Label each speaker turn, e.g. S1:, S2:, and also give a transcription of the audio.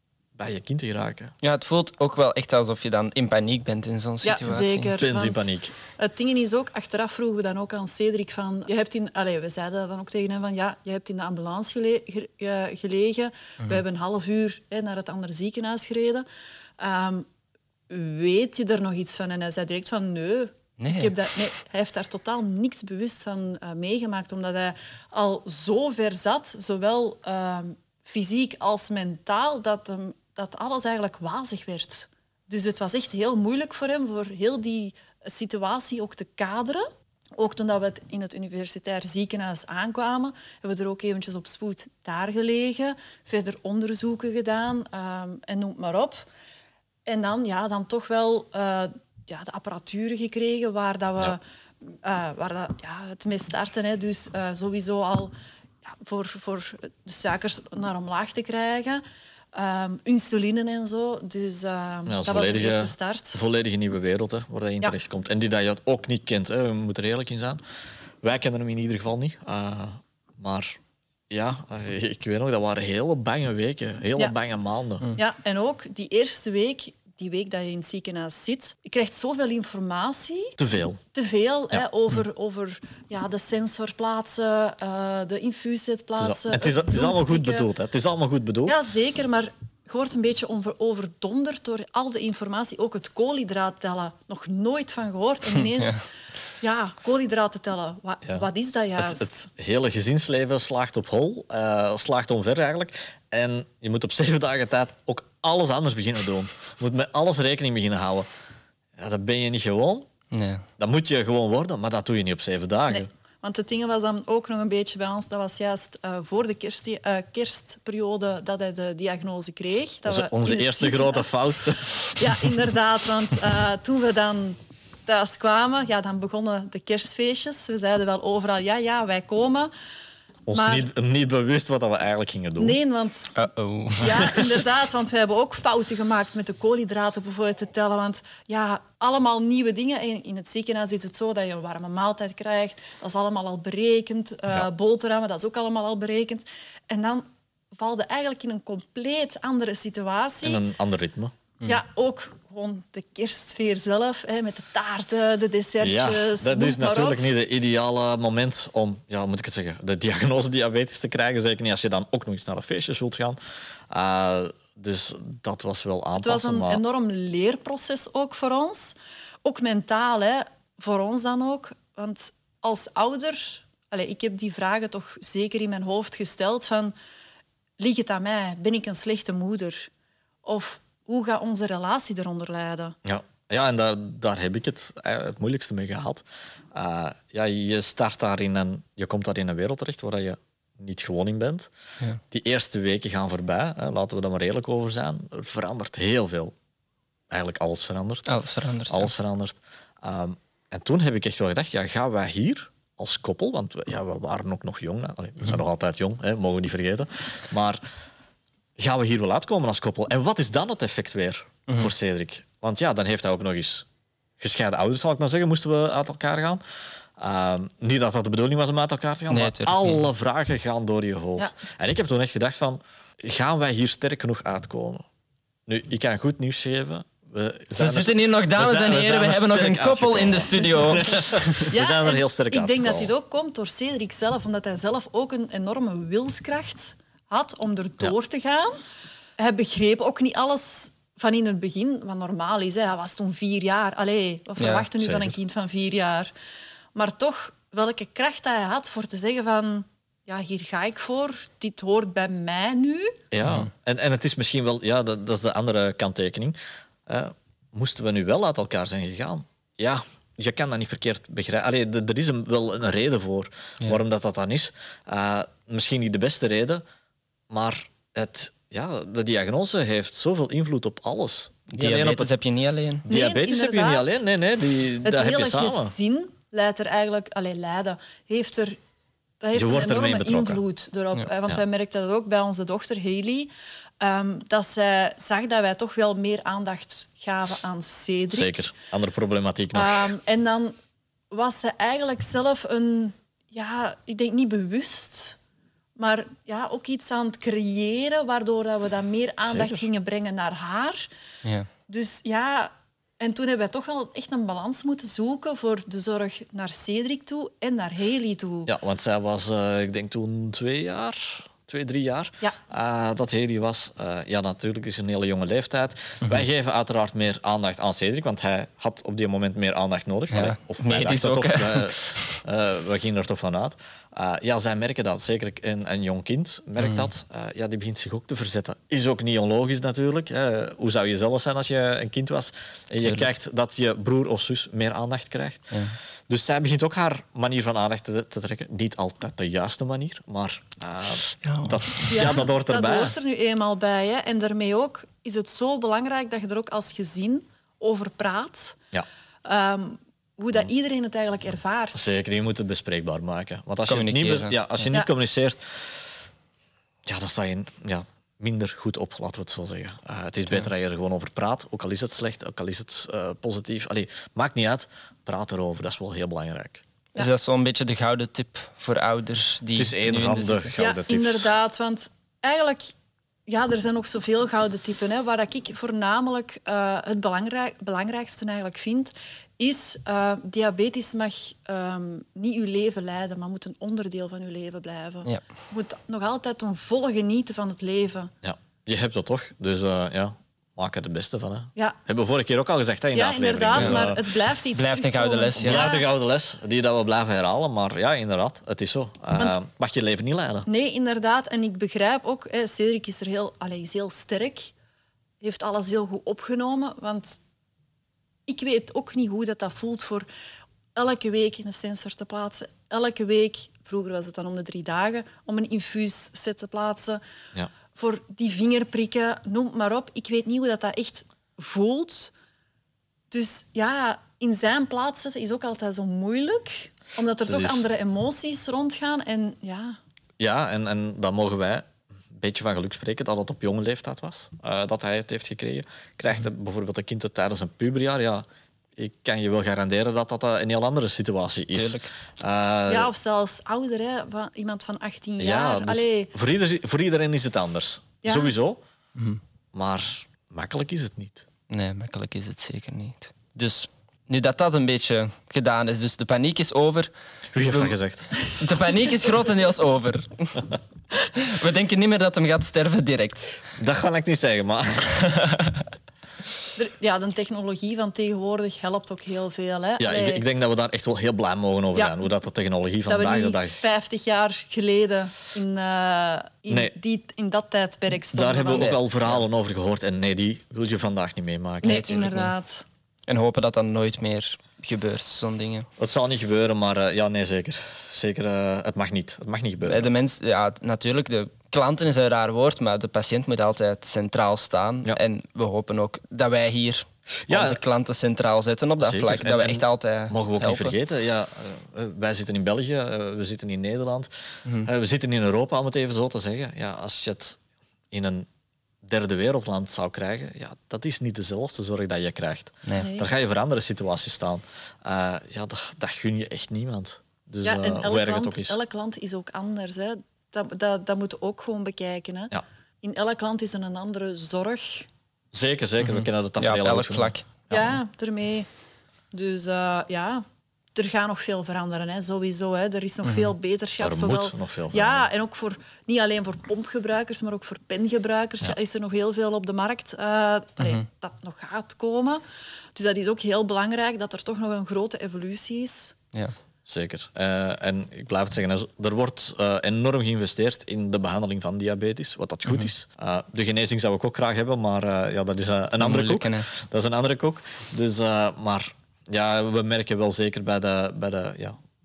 S1: bij je kind te geraken.
S2: Ja, het voelt ook wel echt alsof je dan in paniek bent in zo'n situatie.
S3: Ja, zeker.
S1: Je bent in paniek.
S3: Het ding is ook, achteraf vroegen we dan ook aan Cedric van... Je hebt in, allez, we zeiden dan ook tegen hem van... Ja, je hebt in de ambulance gelegen. We hebben een half uur hè, naar het andere ziekenhuis gereden. Um, weet je er nog iets van? En hij zei direct van... Nee, Nee. Ik heb dat, nee, hij heeft daar totaal niks bewust van uh, meegemaakt, omdat hij al zo ver zat, zowel uh, fysiek als mentaal, dat hem dat alles eigenlijk wazig werd. Dus het was echt heel moeilijk voor hem, voor heel die situatie ook te kaderen. Ook toen we in het universitair ziekenhuis aankwamen, hebben we er ook eventjes op spoed daar gelegen, verder onderzoeken gedaan um, en noem maar op. En dan, ja, dan toch wel uh, ja, de apparatuur gekregen waar, dat we, ja. uh, waar dat, ja, het mee starten. Hè. Dus uh, sowieso al ja, voor, voor de suikers naar omlaag te krijgen. Um, insuline en zo. Dus uh, dat was de eerste start.
S1: Een volledige nieuwe wereld hè, waar je in ja. terecht komt. En die dat je ook niet kent. Hè. We moeten er eerlijk in zijn. Wij kennen hem in ieder geval niet. Uh, maar ja, uh, ik weet nog, dat waren hele bange weken. Hele ja. bange maanden.
S3: Mm. Ja, en ook die eerste week die week dat je in het ziekenhuis zit. Je krijgt zoveel informatie.
S1: Te veel.
S3: Te veel hè, over, hm. over ja, de sensorplaatsen, uh, de infuusetplaatsen.
S1: Het is, het is allemaal goed bedoeld. Hè? Het is allemaal goed bedoeld.
S3: Ja, zeker. Maar je wordt een beetje over, overdonderd door al de informatie. Ook het koolhydraat tellen. Nog nooit van gehoord. En ineens... Ja. Ja, koolhydraten tellen. Wat, ja. wat, is dat juist?
S1: Het, het, hele gezinsleven slaagt op hol, uh, slaagt omver eigenlijk. En je moet op zeven dagen tijd ook alles anders beginnen doen. Je moet met alles rekening beginnen houden. Ja, dat ben je niet gewoon. Nee. Dat moet je gewoon worden, maar dat doe je niet op zeven dagen. Nee.
S3: Want het ding was dan ook nog een beetje bij ons. Dat was juist uh, voor de kerst, uh, kerstperiode dat hij de diagnose kreeg.
S1: Dat onze, onze eerste grote fout.
S3: Ja, inderdaad. Want uh, toen we dan thuis kwamen, ja, dan begonnen de kerstfeestjes. We zeiden wel overal, ja, ja, wij komen
S1: ons maar, niet, niet bewust wat we eigenlijk gingen doen.
S3: Nee, want...
S2: Uh-oh.
S3: Ja, inderdaad. Want we hebben ook fouten gemaakt met de koolhydraten bijvoorbeeld te tellen. Want ja, allemaal nieuwe dingen. In het ziekenhuis is het zo dat je een warme maaltijd krijgt. Dat is allemaal al berekend. Uh, ja. Boterhammen, dat is ook allemaal al berekend. En dan valde eigenlijk in een compleet andere situatie.
S1: In een ander ritme.
S3: Ja, ook gewoon de kerstsfeer zelf, hè, met de taarten, de dessertjes.
S1: Ja, dat is natuurlijk niet het ideale moment om, ja, moet ik het zeggen, de diagnose diabetes te krijgen. Zeker niet als je dan ook nog eens naar de feestjes wilt gaan. Uh, dus dat was wel aanpassen.
S3: Het was een
S1: maar...
S3: enorm leerproces ook voor ons. Ook mentaal, hè, voor ons dan ook. Want als ouder, allez, ik heb die vragen toch zeker in mijn hoofd gesteld van... Ligt het aan mij? Ben ik een slechte moeder? Of hoe gaat onze relatie eronder lijden?
S1: Ja, ja en daar, daar heb ik het, eh, het moeilijkste mee gehad. Uh, ja, je start daarin en je komt daar in een wereld terecht waar je niet gewoon in bent. Ja. Die eerste weken gaan voorbij, hè, laten we daar maar eerlijk over zijn. Er verandert heel veel. Eigenlijk alles verandert.
S2: Alles verandert.
S1: Alles verandert. Um, en toen heb ik echt wel gedacht, ja, gaan wij hier als koppel, want we, ja, we waren ook nog jong, Allee, we zijn nog altijd jong, hè, mogen we niet vergeten. Maar gaan we hier wel uitkomen als koppel? En wat is dan het effect weer mm -hmm. voor Cedric? Want ja, dan heeft hij ook nog eens gescheiden ouders, zal ik maar zeggen, moesten we uit elkaar gaan. Uh, niet dat dat de bedoeling was om uit elkaar te gaan, nee, maar alle niet. vragen gaan door je hoofd. Ja. En ik heb toen echt gedacht van, gaan wij hier sterk genoeg uitkomen? Nu, ik kan goed nieuws geven.
S2: We Ze zitten hier nog, dames en heren. We, we hebben nog een koppel in de studio.
S1: ja, we zijn er heel sterk
S3: Ik denk dat dit ook komt door Cedric zelf, omdat hij zelf ook een enorme wilskracht had om erdoor ja. te gaan. Hij begreep ook niet alles van in het begin, wat normaal is. Hè. Hij was toen vier jaar. Allee, wat verwachten ja, nu van een kind van vier jaar? Maar toch, welke kracht hij had voor te zeggen van... Ja, hier ga ik voor. Dit hoort bij mij nu.
S1: Ja, en, en het is misschien wel... Ja, dat, dat is de andere kanttekening. Uh, moesten we nu wel uit elkaar zijn gegaan? Ja, je kan dat niet verkeerd begrijpen. Allee, er is een, wel een reden voor waarom dat, dat dan is. Uh, misschien niet de beste reden, maar het, ja, de diagnose heeft zoveel invloed op alles. Alleen op
S2: Diabetes
S1: het
S2: heb je niet alleen.
S3: Nee,
S1: diabetes heb je niet alleen. Nee, nee, die,
S3: Het
S1: dat heb
S3: hele
S1: je samen.
S3: gezin leidt er eigenlijk... Allee, leiden. Heeft er... Dat heeft
S1: Je
S3: een
S1: wordt
S3: enorme invloed erop. Want
S1: Ja.
S3: wij merkten dat ook bij onze dochter Haley. ehm, dat zij zag dat wij toch wel meer aandacht gaven aan Cedric.
S1: Zeker. Andere problematiek nog.
S3: Ehm, en dan was ze eigenlijk zelf een, ja, ik denk niet bewust, maar ja, ook iets aan het creëren, waardoor dat we dan meer aandacht
S1: Zeker.
S3: gingen brengen naar haar.
S2: Ja.
S3: Dus ja, en toen hebben wij toch wel echt een balans moeten zoeken voor de zorg naar Cedric toe en naar Haley toe.
S1: Ja, want zij was, eh, ik denk toen twee jaar, twee, drie jaar
S3: Ja.
S1: eh, dat Haley was. Eh, ja, natuurlijk is het een hele jonge leeftijd. Wij geven uiteraard meer aandacht aan Cedric, want hij had op die moment meer aandacht nodig.
S2: Ja,
S1: Allee, of
S2: medisch ook,
S1: eh, we gingen er toch van uit. Eh, ja, zij merken dat. Zeker een, een jong kind merkt
S2: Mm.
S1: dat. Eh, ja, die begint zich ook te verzetten. Is ook niet onlogisch natuurlijk. hè. Hoe zou je zelf zijn als je een kind was en je
S2: Tuurlijk.
S1: kijkt dat je broer of zus meer aandacht krijgt? Dus zij begint ook haar manier van aandacht te, te trekken. Niet altijd de juiste manier, maar eh,
S2: Ja.
S1: Dat, ja, dat hoort erbij.
S3: Dat hoort er nu eenmaal bij. Hè. En daarmee ook is het zo belangrijk dat je er ook als gezin over praat.
S1: Ja,
S3: Ehm, hoe dat iedereen het eigenlijk ervaart.
S1: zeker. Je moet het bespreekbaar maken. Want als je, niet, ja, als je
S3: Ja.
S1: niet communiceert, ja, dan sta je ja, minder goed op, laten we het zo zeggen. Eh, het is beter dat je er gewoon over praat, ook al is het slecht, ook al is het eh, positief. Allee, maakt niet uit, praat erover. Dat is wel heel belangrijk.
S2: Is dat zo'n beetje de gouden tip voor ouders? Die
S1: Het is één
S2: in
S1: van de gouden
S3: ja,
S1: tips.
S3: inderdaad. Want eigenlijk, ja, er zijn nog zoveel gouden typen. Hè, waar ik voornamelijk eh, het belangrijk, belangrijkste eigenlijk vind, is uh, diabetes mag um, niet uw leven leiden, maar moet een onderdeel van uw leven blijven.
S2: Ja.
S3: Je moet nog altijd ten volle genieten van het leven.
S1: Ja, je hebt dat toch? Dus uh, ja, maak er het beste van. Hè.
S3: Ja.
S1: Hebben we vorige keer ook al gezegd hè, in de
S3: Ja,
S1: aflevering.
S3: inderdaad,
S1: Dus, uh,
S3: maar het blijft iets
S2: Blijft een gouden les, ja.
S1: Het blijft een gouden les die dat we blijven herhalen. Maar ja, inderdaad, het is zo. Uh, mag je leven niet leiden.
S3: Nee, inderdaad. En ik begrijp ook, hè, Cedric is, er heel, allez, is heel sterk. Heeft alles heel goed opgenomen. Want ik weet ook niet hoe dat, dat voelt voor elke week een sensor te plaatsen. Elke week, vroeger was het dan om de drie dagen, om een infuusset te plaatsen.
S1: Ja.
S3: Voor die vingerprikken, noem het maar op. Ik weet niet hoe dat, dat echt voelt. Dus ja, in zijn plaats zetten is ook altijd zo moeilijk. Omdat er
S1: Dat
S3: toch andere emoties rondgaan. En ja,
S1: Ja, en, en dan mogen wij een beetje van geluk spreken dat het op jonge leeftijd was. eh, dat hij het heeft gekregen. Krijgt hij bijvoorbeeld een kind het tijdens een puberjaar, ja, ik kan je wel garanderen dat dat een heel andere situatie is. Eh,
S3: Ja, of zelfs ouder, hè? van iemand van 18
S1: ja,
S3: jaar.
S1: dus voor, ieder, voor iedereen is het anders.
S3: Ja.
S1: Sowieso. Maar makkelijk is het niet.
S2: Nee, makkelijk is het zeker niet. Dus nu dat dat een beetje gedaan is, dus de paniek is over.
S1: Wie heeft dat gezegd?
S2: De paniek is grotendeels over. We denken niet meer dat hem gaat sterven direct.
S1: Dat ga ik niet zeggen, maar...
S3: ja, de technologie van tegenwoordig helpt ook heel veel. Hè?
S1: Ja, ik, ik denk dat we daar echt wel heel blij mogen over
S3: Ja.
S1: zijn. Hoe dat de technologie vandaag de dag...
S3: 50 jaar geleden in, eh, in,
S1: Nee.
S3: die, in dat tijdperk stonden.
S1: Daar hebben we ook al verhalen over gehoord. En nee, die wil je vandaag niet meemaken.
S3: Nee, inderdaad.
S2: En hopen dat dat nooit meer gebeurt, zo'n dingen.
S1: Het zal niet gebeuren, maar eh, ja, nee, zeker. Zeker, eh, het mag niet. Het mag niet gebeuren.
S2: De mens, ja, natuurlijk, de klanten is een raar woord, maar de patiënt moet altijd centraal staan.
S1: Ja.
S2: En we hopen ook dat wij hier
S1: Ja.
S2: onze klanten centraal zetten op dat
S1: Zeker.
S2: vlak.
S1: En-
S2: Dat we echt altijd
S1: Mogen we ook
S2: helpen.
S1: niet vergeten. Ja, eh, wij zitten in België, we zitten in Nederland,
S2: Mhm.
S1: we zitten in Europa, om het even zo te zeggen. Ja, als je het in een derde wereldland zou krijgen, ja, dat is niet dezelfde zorg dat je krijgt.
S2: Nee.
S3: Nee.
S1: Daar ga je voor andere situaties staan. Eh, ja, dat, dat gun je echt niemand. Dus
S3: ja,
S1: eh,
S3: en
S1: hoe
S3: elk
S1: erg het
S3: land,
S1: ook is.
S3: elk land is ook anders. Hè? Dat, dat, dat moeten we ook gewoon bekijken. Hè?
S1: Ja.
S3: In elk land is er een andere zorg.
S1: Zeker, zeker. We kennen dat
S2: Mhm. Ja,
S1: tafereel
S2: op elk
S1: genoemd.
S2: vlak.
S3: Ja, ermee. Dus eh, ja, er gaat nog veel veranderen, hè, sowieso. Hè. Er is nog veel beterschap.
S1: Er
S3: zowel,
S1: moet nog veel
S3: Ja, en ook voor, niet alleen voor pompgebruikers, maar ook voor pengebruikers
S1: Ja.
S3: is er nog heel veel op de markt uh, allee, dat nog gaat komen. Dus dat is ook heel belangrijk, dat er toch nog een grote evolutie is.
S2: Ja.
S1: Zeker. Eh, en ik blijf het zeggen, er wordt eh, enorm geïnvesteerd in de behandeling van diabetes, wat dat goed is. Eh, de genezing zou ik ook graag hebben, maar eh, ja, dat is eh, een andere koek. Dat is een andere koek. Dus, eh, maar ja, we merken wel zeker bij de, bij de ja,